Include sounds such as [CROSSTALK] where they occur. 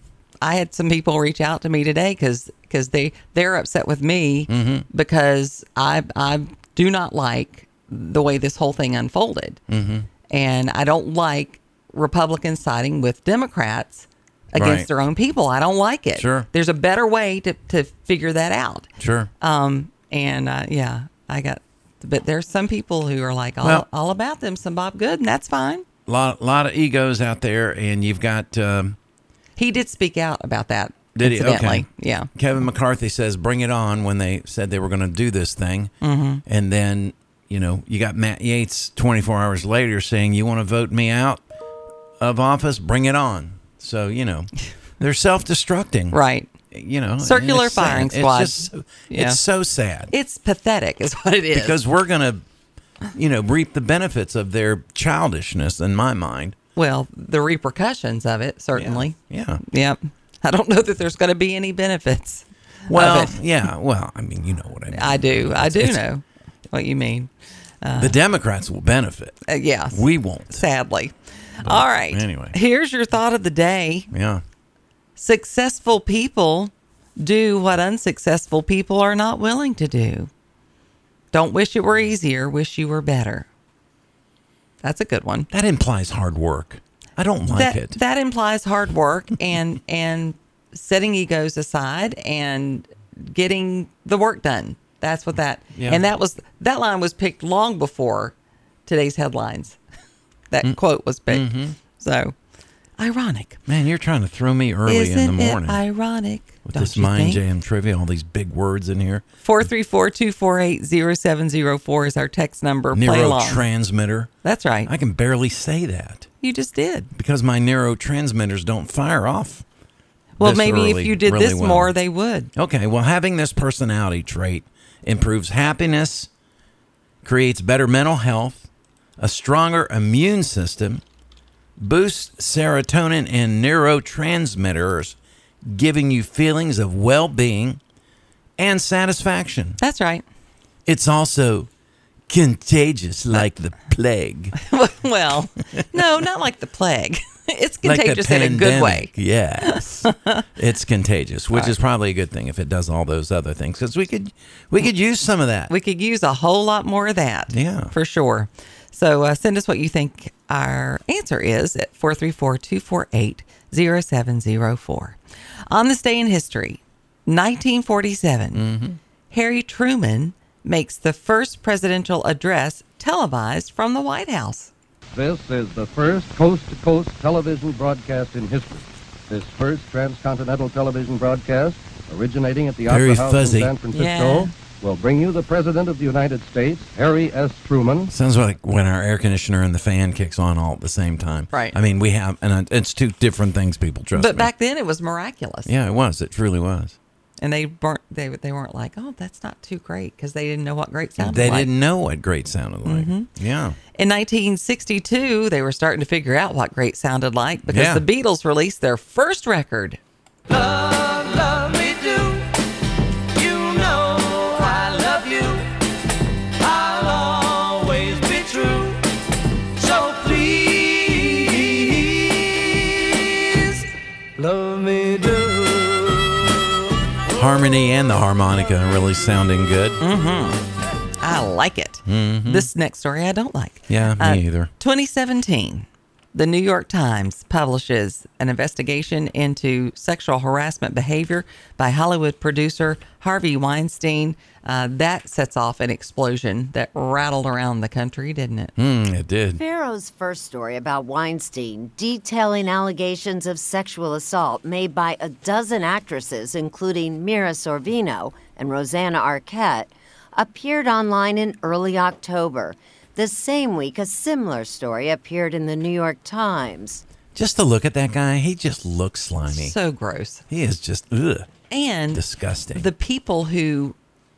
I had some people reach out to me today because they they're upset with me Mm-hmm. because I I do not like the way this whole thing unfolded, mm-hmm. and I don't like Republicans siding with Democrats against Right. their own people. I don't like it. Sure. there's a better way to to figure that out. Sure. Um, and uh, yeah, I got. But there's some people who are like all, Well- all about them, some Bob Good, and that's fine. lot lot of egos out there, and you've got um, He did speak out about that. Did he? Okay. incidentally. Yeah. Kevin McCarthy says, "Bring it on." When they said they were going to do this thing, mm-hmm. and then you know you got Matt Yates 24 hours later saying, "You want to vote me out of office? Bring it on." So you [LAUGHS] know they're self-destructing, Right. You know, and Circular it's sad. firing It's squad. just so- Yeah. It's so sad It's pathetic, is what it is. because we're going to, you know, reap the benefits of their childishness. In my mind, well, the repercussions of it certainly. yeah. Yep. I don't know that there's going to be any benefits. of Well, it. yeah. Well, I mean, you know what I mean. I do. I do It's- know what you mean. the Democrats will benefit. Uh, yes. We won't. sadly. All right. anyway. here's your thought of the day. Yeah. Successful people do what unsuccessful people are not willing to do. Don't wish it were easier, wish you were better. That's a good one. That implies hard work. I don't like that, it. That implies hard work [LAUGHS] and and setting egos aside and getting the work done. That's what that Yeah. and that was that line was picked long before today's headlines. [LAUGHS] That Mm. quote was picked. Mm-hmm. So ironic. Man, you're trying to throw me early Isn't in the morning it ironic? with Don't this you mind think? jam trivia, all these big words in here. 434-248-0704 is our text number. Play along. Neurotransmitter. That's right. I can barely say that you just did. because my neurotransmitters don't fire off. Well, this maybe early if you did really this well. more, they would. Okay, well, having this personality trait improves happiness, creates better mental health, a stronger immune system, boosts serotonin and neurotransmitters, giving you feelings of well being and satisfaction. That's right. It's also contagious like the [LAUGHS] plague, well, no, not like the plague. [LAUGHS] It's like the contagious in a good way. pandemic. [LAUGHS] Yes, it's contagious, which is probably a good thing if it does all those other things because we could we could use some of that. We could use a whole lot more of that. Yeah. For sure. So uh, send us what you think our answer is at 434 248 0704. On this day in history, 1947, Mm-hmm. Harry Truman makes the first presidential address televised from the White House. This is the first coast-to-coast television broadcast in history. This first transcontinental television broadcast, originating at the Very Opera House fuzzy. in San Francisco, Yeah. will bring you the President of the United States, Harry S. Truman. Sounds like when our air conditioner and the fan kicks on all at the same time. Right. I mean, we have, and it's two different things. People trust But me. back then it was miraculous. yeah, it was. It truly was. And they weren't they they weren't like, "Oh, that's not too great" because they didn't know what great sounded They like. Mm-hmm. didn't know what great sounded like. Yeah. In 1962, they were starting to figure out what great sounded like because Yeah. the Beatles released their first record. Love, love me do. You know I love you. I'll always be true. So please, love me do. Harmony and the harmonica are really sounding good. Mm-hmm. I like it. This next story I don't like. Mm-hmm. Yeah, me Uh, either. 2017, the New York Times publishes an investigation into sexual harassment behavior by Hollywood producer Harvey Weinstein. Uh, that sets off an explosion that rattled around the country, didn't it? Mm, it did. Pharaoh's first story about Weinstein, detailing allegations of sexual assault made by a dozen actresses, including Mira Sorvino and Rosanna Arquette, appeared online in early October. The same week, a similar story appeared in the New York Times. Just to look at that guy, he just looks slimy. So gross. he is just ugh, And disgusting. the people who